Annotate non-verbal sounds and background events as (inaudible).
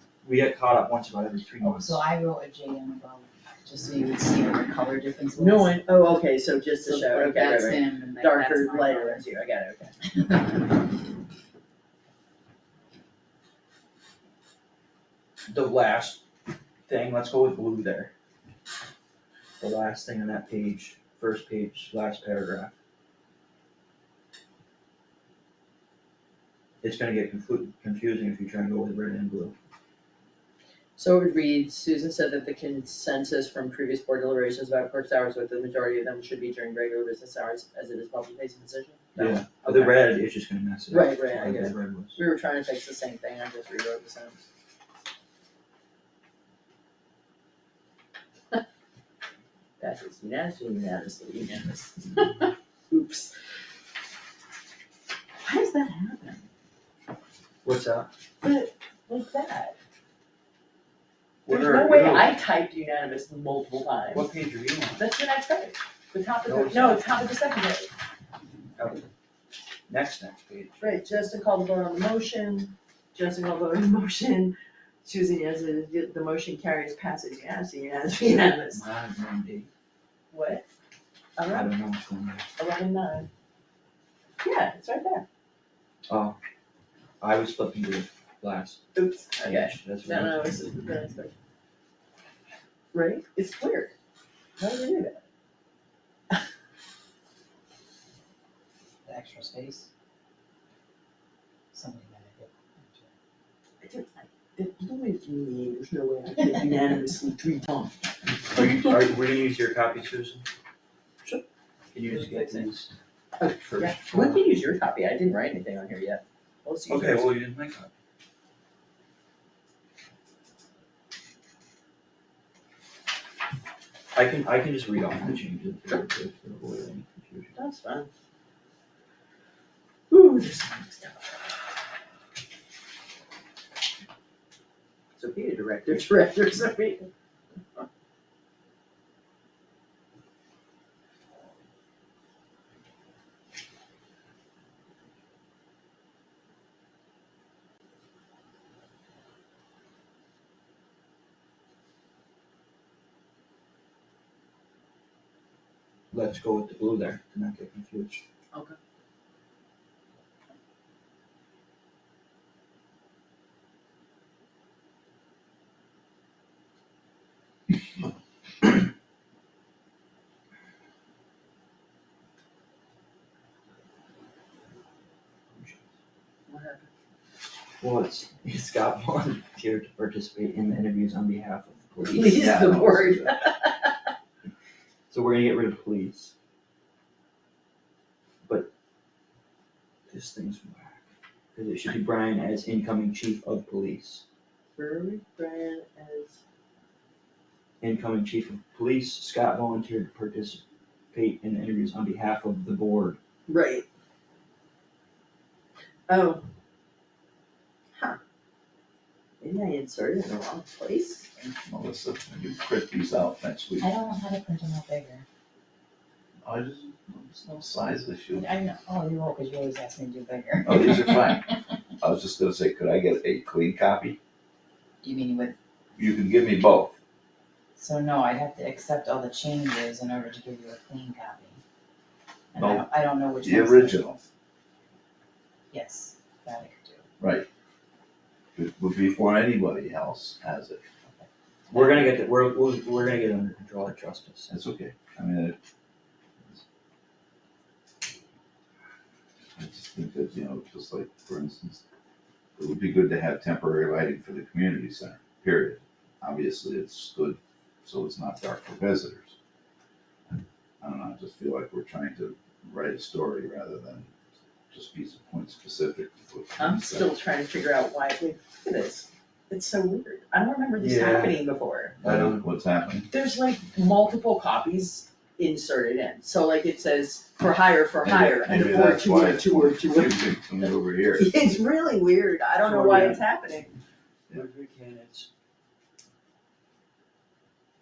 We get caught up once about every three months. So I wrote a JM above, just so you would see what the color difference was. no one, oh, okay, so just to So show, like okay, right, that's right. him and like that's darker, my lighter color. ones here, I got it, okay. The last thing, let's go with blue there. The last thing on that page, first page, last paragraph. It's gonna get confu- confusing if you try and go with red and blue. So it would read, Susan said that the consensus from previous board deliberations about clerk's hours, with the majority of them should be during regular business hours, as it is public facing position? No. Yeah. But The Okay. red is just gonna mess it up. Right, right, I like get the it. red was. We were trying to fix the same thing, I just rewrote the sentence. (laughs) That is nasty, nasty, unanimous. (laughs) Oops. Why does that happen? What's up? But, like that, What there's are- no way I typed unanimous multiple times. What page are you on? That's the next page, the top No, of it's the, no, not. top of the second page. Next, next page. Right, Justin called the vote on the motion, Justin called the vote on the motion, Susan yes, and the the motion carries passes unanimously, unanimously, unanimous. Mine is on D. What? I Eleven, don't know what's going on. eleven nine. Yeah, it's right there. Oh, I was flipping to the last Oops, okay. page, that's what. No, I no, was it's, doing. it's, right, it's clear. How did you do that? The extra space. Something that I I did, I, that blew it from me, there's no way I (laughs) did unanimously three times. Are you, are, you- we're gonna use your copy, Susan? Sure. Can you just get these? Okay, Oh, first yeah, we one? can use your copy, I didn't write anything on here yet. Let's use Okay, yours. well, you didn't make copy. I can, I can just read off the changes. if- if to avoid any confusion. That's fine. Ooh, there's some stuff. So be a director, (laughs) director, so be. Let's go with the blue there, to not get confused. Well, it's, it's got volunteered to participate in the interviews on behalf of the police. Please, Yeah, the no, board. (laughs) So we're gonna get rid of police. But this thing's whack, cause it should be Brian as incoming chief of police. Brewery Brian as, Incoming chief of police, Scott volunteered to participate in the interviews on behalf of the board. right. Oh. Huh. Maybe I inserted it in the wrong place? Melissa, when you print these out next week, I don't know how to print them out bigger. I just, there's no size issue. I know, oh, you won't, because you always ask me to do bigger. Oh, these are fine. I was just gonna say, could I get a clean copy? (laughs) You mean with, You can give me both. so no, I'd have to accept all the changes in order to give you a clean copy. And I No. don't, I don't know which ones. Oh, The original, Yes, that I could do. it would be before anybody else has it. We're gonna get, the- we're, we're, we're gonna get it under control, I trust us. That's okay. I mean, it. I just think that, you know, just like, for instance, it would be good to have temporary lighting for the community center, period. Obviously, it's good, so it's not dark for visitors. I don't know, I just feel like we're trying to write a story rather than just be point specific. to what I'm we said. still trying to figure out why, we look at this, it's so weird, I don't remember this Yeah. happening before. I don't um, know what's happening. there's like multiple copies inserted in, so like it says for hire, for hire, and Maybe the board that's two why or it's two or two. or- confusing to me over here. (laughs) It's really weird, I don't know So, why yeah. it's happening. Yeah. Where's your candidates?